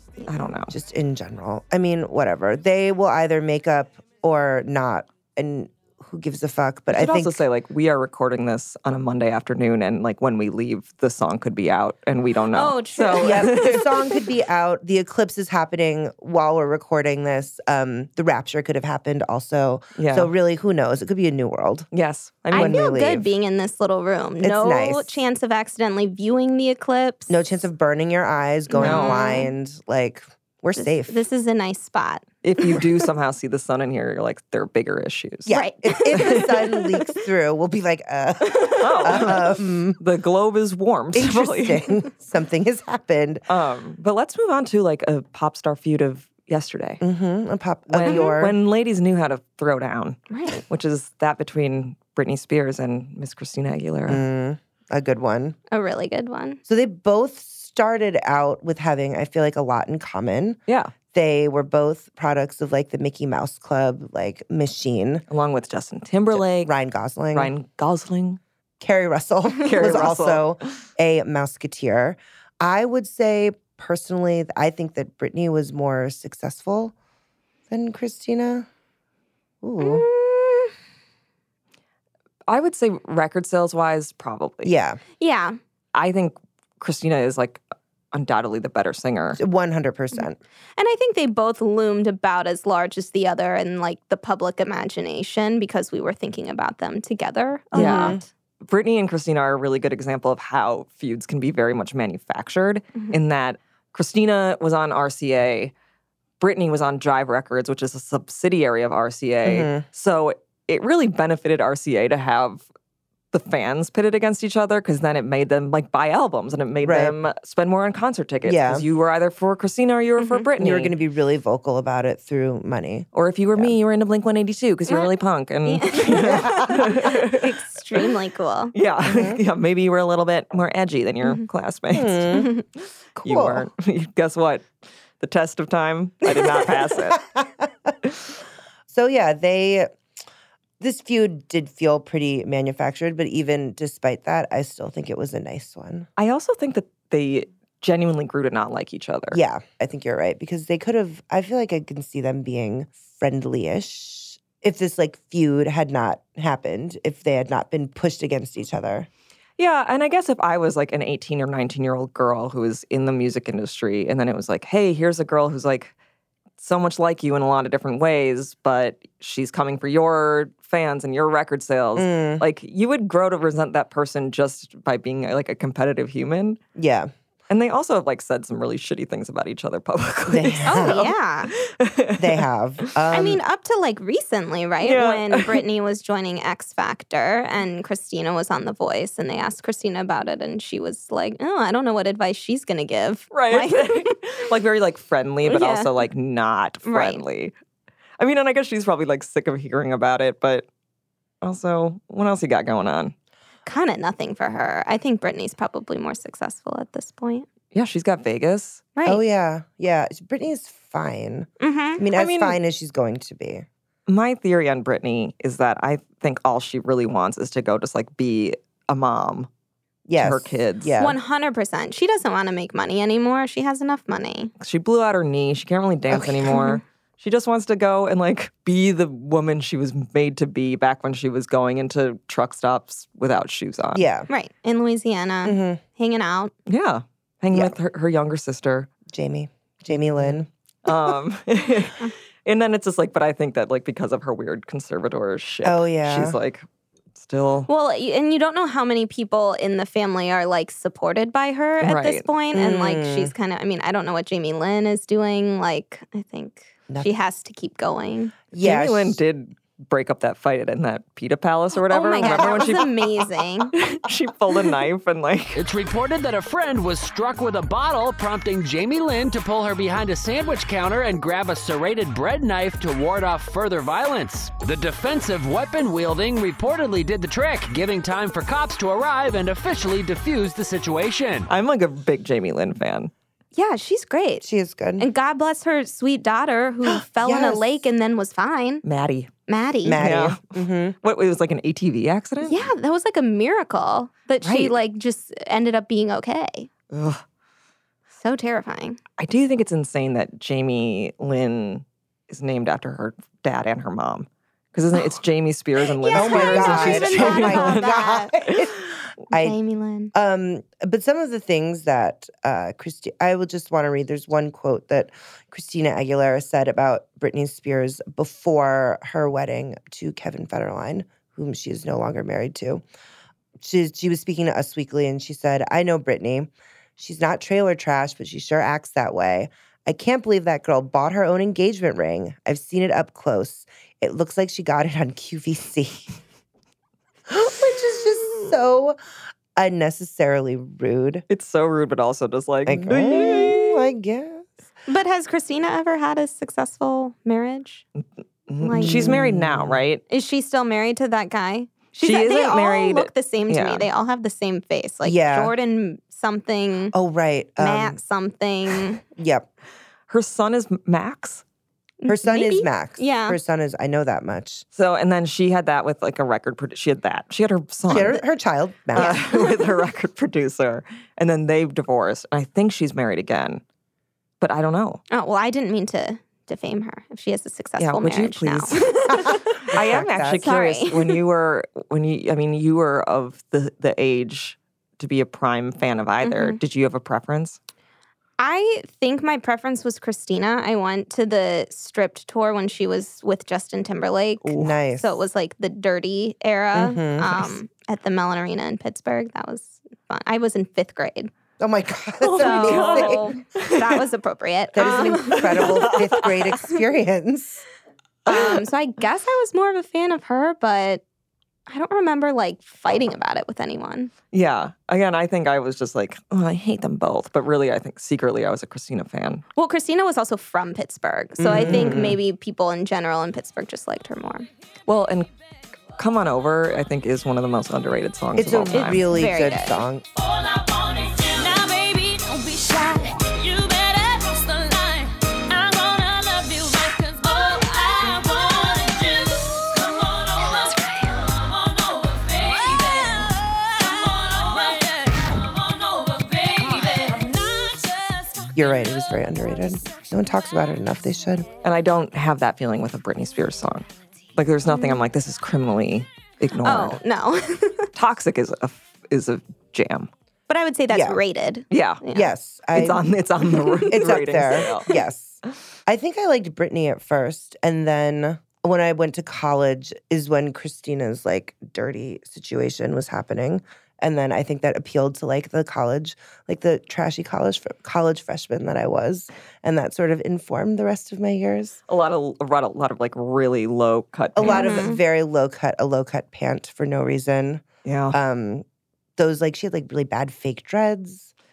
I don't know. just in general. I mean, whatever. They will either make up or not. And who gives a fuck? But I I should think also say like we are recording this on a Monday afternoon, and like when we leave, the song could be out, and we don't know. Oh, true. So, yeah, the song could be out. The eclipse is happening while we're recording this. Um, the rapture could have happened also. yeah. So really, who knows? It could be a new world. yes, I I mean, when we feel good leave. being in this little room. It's no nice. chance of accidentally viewing the eclipse. No chance of burning your eyes, going No. blind. Like we're this, safe. This is a nice spot. if you do somehow see the sun in here, you're like there are bigger issues. yeah. right. if, if the sun leaks through, we'll be like, uh, Oh. um, The globe is warm. interesting. Something has happened. Um, but let's move on to like a pop star feud of yesterday. Mm-hmm. A pop When, of your when ladies knew how to throw down, Right. which is that between Britney Spears and Miss Christina Aguilera. Mm, a good one. A really good one. So they both started out with having, I feel like, a lot in common. Yeah, They were both products of like the Mickey Mouse Club like machine. along with Justin Timberlake, Ryan Gosling, Ryan Gosling. Carrie Russell Carrie was Russell. also a Mouseketeer. I would say personally, th- I think that Britney was more successful than Christina. Ooh, Mm, I would say record sales wise, probably. yeah, yeah. I think Christina is like undoubtedly the better singer. one hundred percent. And I think they both loomed about as large as the other in like the public imagination because we were thinking about them together a Yeah. lot. Mm-hmm. Britney and Christina are a really good example of how feuds can be very much manufactured Mm-hmm. Mhm. in that Christina was on RCA, Britney was on Jive Records, which is a subsidiary of RCA. Mm-hmm. So it really benefited RCA to have the fans pitted against each other because then it made them like buy albums and it made Right. them spend more on concert tickets Yeah. Mm-hmm. because you were either for Christina or you were for Britney. You were going to be really vocal about it through money. or if you were me, you were into Blink 182 because you're Yeah. really punk. And Extremely cool. Yeah, Mm-hmm. yeah. Maybe you were a little bit more edgy than your classmates. Hmm, Cool. You weren't. Guess what? The test of time, I did not pass it. So yeah, they this feud did feel pretty manufactured, but even despite that, I still think it was a nice one. I also think that they genuinely grew to not like each other. Yeah, I think you're right because they could have I feel like I can see them being friendly-ish if this like feud had not happened, if they had not been pushed against each other. Yeah, and I guess if I was like an 18 or 19 year old girl who is in the music industry, and then it was like, hey, here's a girl who's like so much like you in a lot of different ways, but she's coming for your fans and your record sales. Mm, Like you would grow to resent that person just by being like a competitive human. yeah. And they also have like said some really shitty things about each other publicly. They have. Oh, yeah. yeah. They have. Um, I mean, up to like recently, right? Yeah. When Britney was joining X Factor and Christina was on The Voice, and they asked Christina about it, and she was like, "Oh, I don't know what advice she's gonna give." right. Like- like very like friendly, but Yeah. also like not Right. friendly. I mean, and I guess she's probably like sick of hearing about it, but also, what else you got going on? kind of nothing for her. I think Britney's probably more successful at this point. Yeah, she's got Vegas. Right. oh yeah. Yeah, Britney's fine. Mm-hmm. I mean, I as mean- fine as she's going to be. My theory on Britney is that I think all she really wants is to go just like be a mom Yes. to her kids. Yeah. 100%. She doesn't want to make money anymore. She has enough money. She blew out her knee. She can't really dance Okay. anymore. She just wants to go and like be the woman she was made to be back when she was going into truck stops without shoes on. Yeah. Right. In Louisiana, Mm-hmm. hanging out. Yeah. Hanging Yeah. with her, her younger sister. Jamie. Jamie Lynn. Um, and then it's just like, but I think that like because of her weird conservatorship, Oh, yeah. she's like still Well, you- and you don't know how many people in the family are like supported by her at this Right. point. And like Mm. she's kind of, I mean, I don't know what Jamie Lynn is doing. Like, I think she Nothing. has to keep going. Yeah. Jamie Lynn sh- did break up that fight in that pita palace or whatever. oh my God, Remember that when was she amazing. she pulled a knife and like It's reported that a friend was struck with a bottle, prompting Jamie Lynn to pull her behind a sandwich counter and grab a serrated bread knife to ward off further violence. The defensive weapon wielding reportedly did the trick, giving time for cops to arrive and officially defuse the situation. I'm like a big Jamie Lynn fan. yeah, she's great. She is good. and God bless her sweet daughter who fell in a Yes. lake and then was fine. Maddie. Maddie. Maddie. Yeah. Mm-hmm. What it was like an ATV accident? Yeah, that was like a miracle that she Right. like just ended up being okay. Ugh. So terrifying. I do think it's insane that Jamie Lynn is named after her dad and her mom. Because isn't it, it's Jamie Spears and Lynn Yeah, Oh my Spears, God. and she's Even Jamie better. Lynn. that. I Jamie Lynn. Um, but some of the things that uh, Christi- I will just want to read. There's one quote that Christina Aguilera said about Britney Spears before her wedding to Kevin Federline, whom she is no longer married to. She, she was speaking to Us Weekly and she said, I know Britney. She's not trailer trash, but she sure acts that way. I can't believe that girl bought her own engagement ring. I've seen it up close. It looks like she got it on QVC, which is just so unnecessarily rude. It's so rude, but also just like, Like, oh, I guess. But has Christina ever had a successful marriage? like- mm-hmm." she's married now, right? Is she still married to that guy? She's, She they isn't all married- look the same to yeah. me. They all have the same face. Like Yeah. Jordan something, Oh, right. Um, Matt something. Yep. Her son is Max. Her son Maybe? is Max. Yeah. Her son is, I know that much. So, and then she had that with like a record. Pro- she had that. She had her son. She had her, her child, Max. uh, with her record producer, and then they've divorced. And I think she's married again, but I don't know. Oh, well, I didn't mean to defame her if she has a successful would you marriage now. I am Retract actually that. curious Sorry. when you were when you. I mean, you were of the the age to be a prime fan of either. Did you have a preference? I think my preference was Christina. I went to the stripped tour when she was with Justin Timberlake. Nice. So it was like the dirty era Mhm. um, at the Mellon Arena in Pittsburgh. That was fun. I was in fifth grade. oh my God. That's So amazing. that was appropriate. That is Um, an incredible fifth grade experience. um, so I guess I was more of a fan of her, but I don't remember like fighting about it with anyone. Yeah. Again, I think I was just like, oh, I hate them both, but really, I think secretly I was a Christina fan. Well, Christina was also from Pittsburgh. So I Mm-hmm. think maybe people in general in Pittsburgh just liked her more. Well, and "Come On Over" I think is one of the most underrated songs It's of a all time. really Very good good. song. All I want is you. Now, baby, don't be shy. You better cross the line. I'm gonna love you right, 'cause all I want is you. Come on over. Come on over, baby. Come on over. Come on over, baby. I'm not just talking You're right. It is very underrated. No one talks about it enough. They should. And I don't have that feeling with a Britney Spears song. Like there's nothing I'm like this is criminally ignored. Oh, no. Toxic is a is a jam. but I would say that's Yeah. rated. Yeah. Yes. I, It's on it's on the r- it's up rating there. scale. Yes. I think I liked Britney at first. And then when I went to college is when Christina's like dirty situation was happening. And then I think that appealed to like the college, like the trashy college fr- college freshman that I was, and that sort of informed the rest of my years. A lot of a lot of, lot of like really low cut. A lot bands. of very low cut, a low cut pant for no reason. yeah. Um, those like she had like really bad fake dreads,